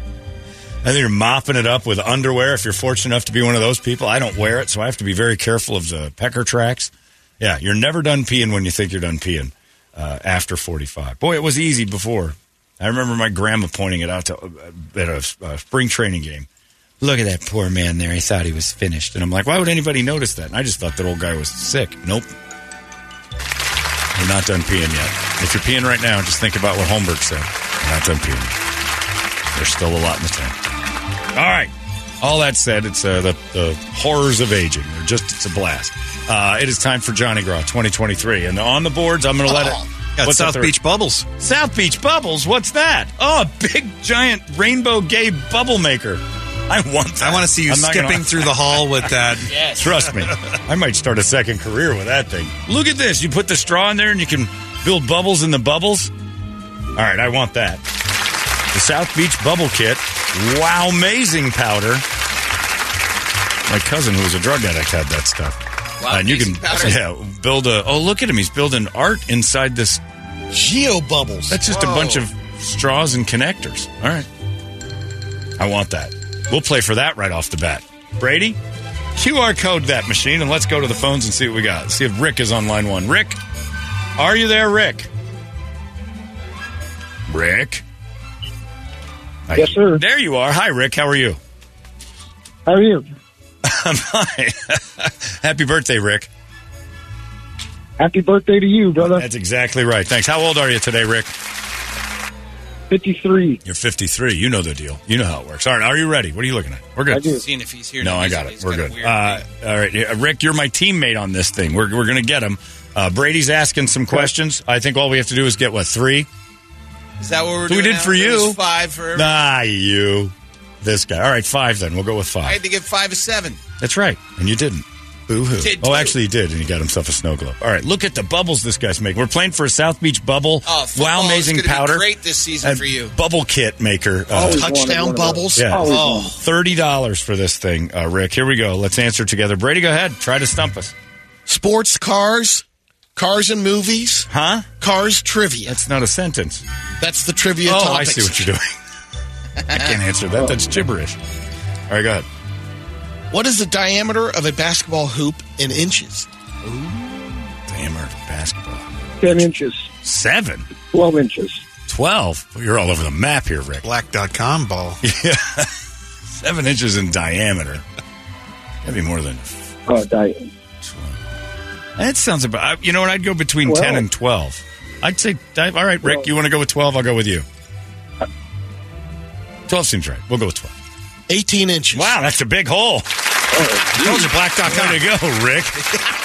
And then you're mopping it up with underwear. If you're fortunate enough to be one of those people, I don't wear it, so I have to be very careful of the pecker tracks. Yeah, you're never done peeing when you think you're done peeing uh, after 45. Boy, it was easy before. I remember my grandma pointing it out to, at a uh, spring training game look at that poor man there. He thought he was finished. And I'm like, why would anybody notice that? And I just thought that old guy was sick. Nope. You're not done peeing yet. If you're peeing right now, just think about what Holmberg said. You're not done peeing. There's still a lot in the tank. All right. All that said, it's uh, the, the horrors of aging. They're just, it's a blast. Uh, it is time for Johnny Gras 2023. And on the boards, I'm going to let it. Got What's up South there? Beach Bubbles. South Beach Bubbles, what's that? Oh, a big giant rainbow gay bubble maker. I want that. I want to see you I'm not gonna- skipping through the hall with that. Yes. Trust me, I might start a second career with that thing. Look at this. You put the straw in there and you can build bubbles in the bubbles. All right, I want that. The South Beach Bubble Kit. Wow, amazing powder. My cousin, who was a drug addict, had that stuff. Wow, and you can amazing powder. yeah, build a. Oh, look at him. He's building art inside this Geo bubbles. that's just a Whoa. bunch of straws and connectors. All right. I want that. We'll play for that right off the bat. Brady, QR code that machine and let's go to the phones and see what we got. See if Rick is on line one. Rick, are you there, Rick? Rick? Yes, sir. There you are. Hi, Rick. How are you? How are you? I'm fine. Happy birthday, Rick. Happy birthday to you, brother. That's exactly right. Thanks. How old are you today, Rick? 53. You're 53. You know the deal. You know how it works. All right. Are you ready? What are you looking at? We're good. I do. Seeing if he's here. No, I He's- got it. he's We're got a good. weird Uh, all right, yeah, Rick, you're my teammate on this thing. We're, we're going to get him. Uh, Brady's asking some questions. I think all we have to do is get what three. thing. Is that what we're So we did doing? now? for It you. was five for. Ah, you, this guy. All right, five then. We'll go with I five. had to give five a seven. That's right, and you didn't. Boo hoo. Did Oh, too. actually, he did, and he got himself a snow globe. All right, look at the bubbles this guy's making. We're playing for a South Beach bubble. Uh, Oh, wow, football is amazing gonna be powder. great this season and for you. Bubble kit maker. Uh, Always wanted touchdown one of those. bubbles? Yeah. Always Oh. wanted. Thirty dollars for this thing, uh, Rick. Here we go. Let's answer together. Brady, go ahead. Try to stump us. Sports cars, cars and movies, Huh? cars trivia. That's not a sentence. That's the trivia oh, topics. I see what you're doing. I can't answer that. That's gibberish. All right, go ahead. What is the diameter of a basketball hoop in inches? Damn her basketball. 10 inches, Seven? 12 inches. Twelve? Well, You're all over the map here, Rick. Black.com ball. Seven inches in diameter. That'd be more than. Uh, diet. That sounds about. I- You know what? I'd go between ten Twelve. and twelve. I'd say. All right, Rick. Twelve. Uh, You want to go with twelve? I'll go with you. Twelve seems right. We'll go with twelve. 18 inches. Wow, that's a big hole. Oh, Told you, black.com. Way to go, Rick.